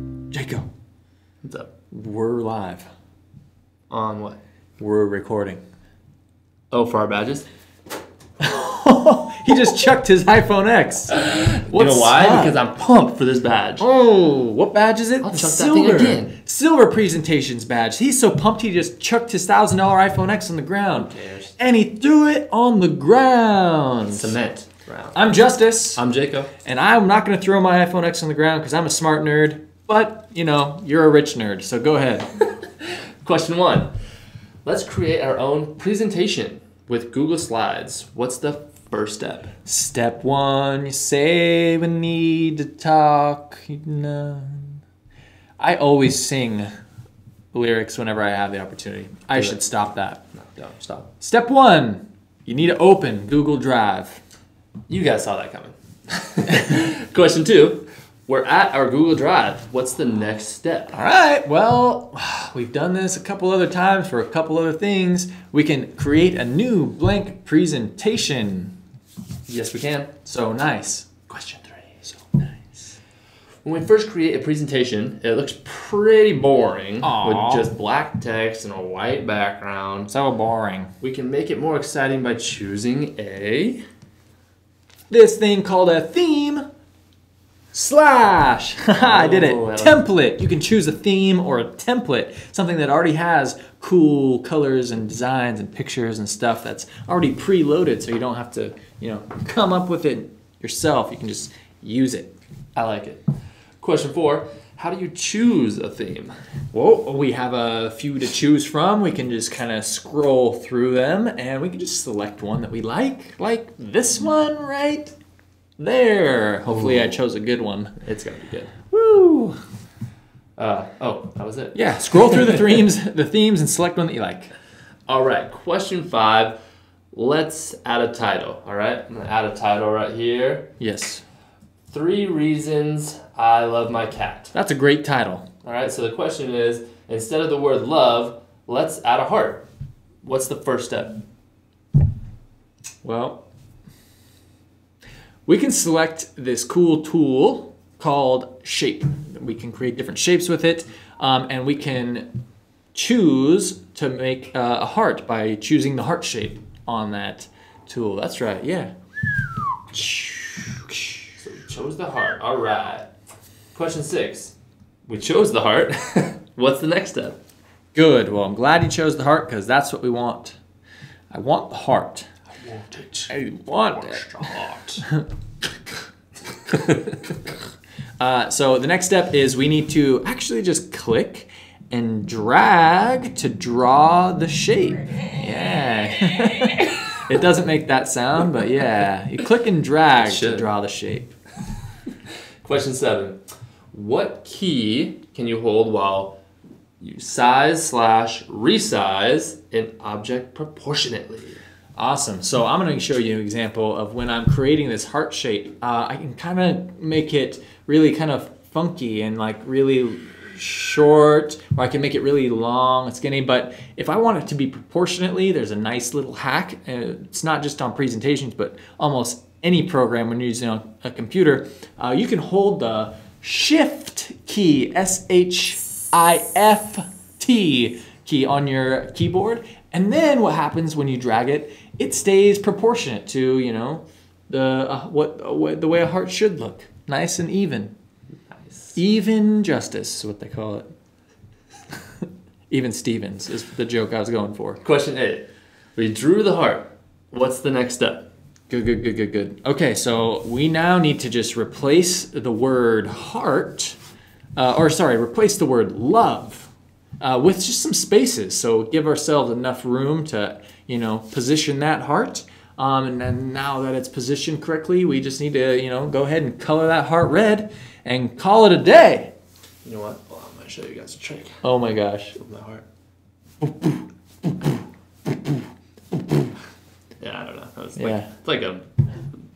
We're live. On what? We're recording. Oh, for our badges? he just chucked his iPhone X. you know why? up? Because I'm pumped for this badge. Oh, what badge is it? I'll chuck that thing again. Silver presentations badge. He's so pumped he just chucked his thousand dollar iPhone X on the ground. And he threw it on the ground. Cement round. I'm Justice. I'm Jacob. and I'm not gonna throw my iPhone X on the ground because I'm a smart nerd. But, you know, you're a rich nerd, so go ahead. Question one. Let's create our own presentation with Google Slides. What's the first step? Step one, you say we need to talk. You know. I always sing lyrics whenever I have the opportunity. I Do should it. stop that. No, don't stop. Step one, you need to open Google Drive. You guys saw that coming. Question two. We're at our Google Drive. What's the next step? All right, well, we've done this a couple other times for a couple other things. We can create a new blank presentation. Yes, we can. So nice. Question three. So nice. When we first create a presentation, it looks pretty boring Aw. with just black text and a white background. So boring. We can make it more exciting by choosing a this thing called a theme slash. I did it. Oh, template. You can choose a theme or a template, something that already has cool colors and designs and pictures and stuff that's already preloaded, so you don't have to, you know, come up with it yourself. You can just use it. I like it. Question four How do you choose a theme? Well, we have a few to choose from. We can just kind of scroll through them and we can just select one that we like, like this one right there. Hopefully, I chose a good one. It's gonna be good. Woo! Uh, oh, that was it. Yeah, scroll through the themes, the themes, and select one that you like. All right, question five. Let's add a title. All right, I'm gonna add a title right here. Yes, Three reasons I love my cat. that's a great title. All right, so the question is instead of the word love, let's add a heart. What's the first step? Well, we can select this cool tool called Shape. We can create different shapes with it, um, and we can choose to make uh, a heart by choosing the heart shape on that tool. That's right, yeah. So we chose the heart. All right. Question six. We chose the heart. What's the next step? Good. Well, I'm glad you chose the heart because that's what we want. I want the heart. I want it. I want it. Uh, so the next step is we need to actually just click and drag to draw the shape. Yeah. it doesn't make that sound, but yeah. You click and drag to draw the shape. Question seven. What key can you hold while you size slash resize an object proportionately? Awesome. So I'm going to show you an example of when I'm creating this heart shape. Uh, I can kind of make it really kind of funky and like really short, or I can make it really long and skinny. But if I want it to be proportionately, there's a nice little hack. It's not just on presentations, but almost any program when you're using a, computer. Uh, you can hold the Shift key, S H I F T key on your keyboard. And then what happens when you drag it? It stays proportionate to, you know, the uh, what, uh, what the way a heart should look. Nice and even. Nice. Even justice is what they call it. even Stevens is the joke I was going for. Question eight. We drew the heart. What's the next step? Good, good, good, good, good. Okay, so we now need to just replace the word heart, uh, or sorry, replace the word love uh, with just some spaces. So give ourselves enough room to, you know, position that heart. Um, and then now that it's positioned correctly, we just need to, you know, go ahead and color that heart red and call it a day. You know what? Well, I'm gonna show you guys a trick Oh my gosh. with my heart. yeah, I don't know. That was like, Yeah. It's like a.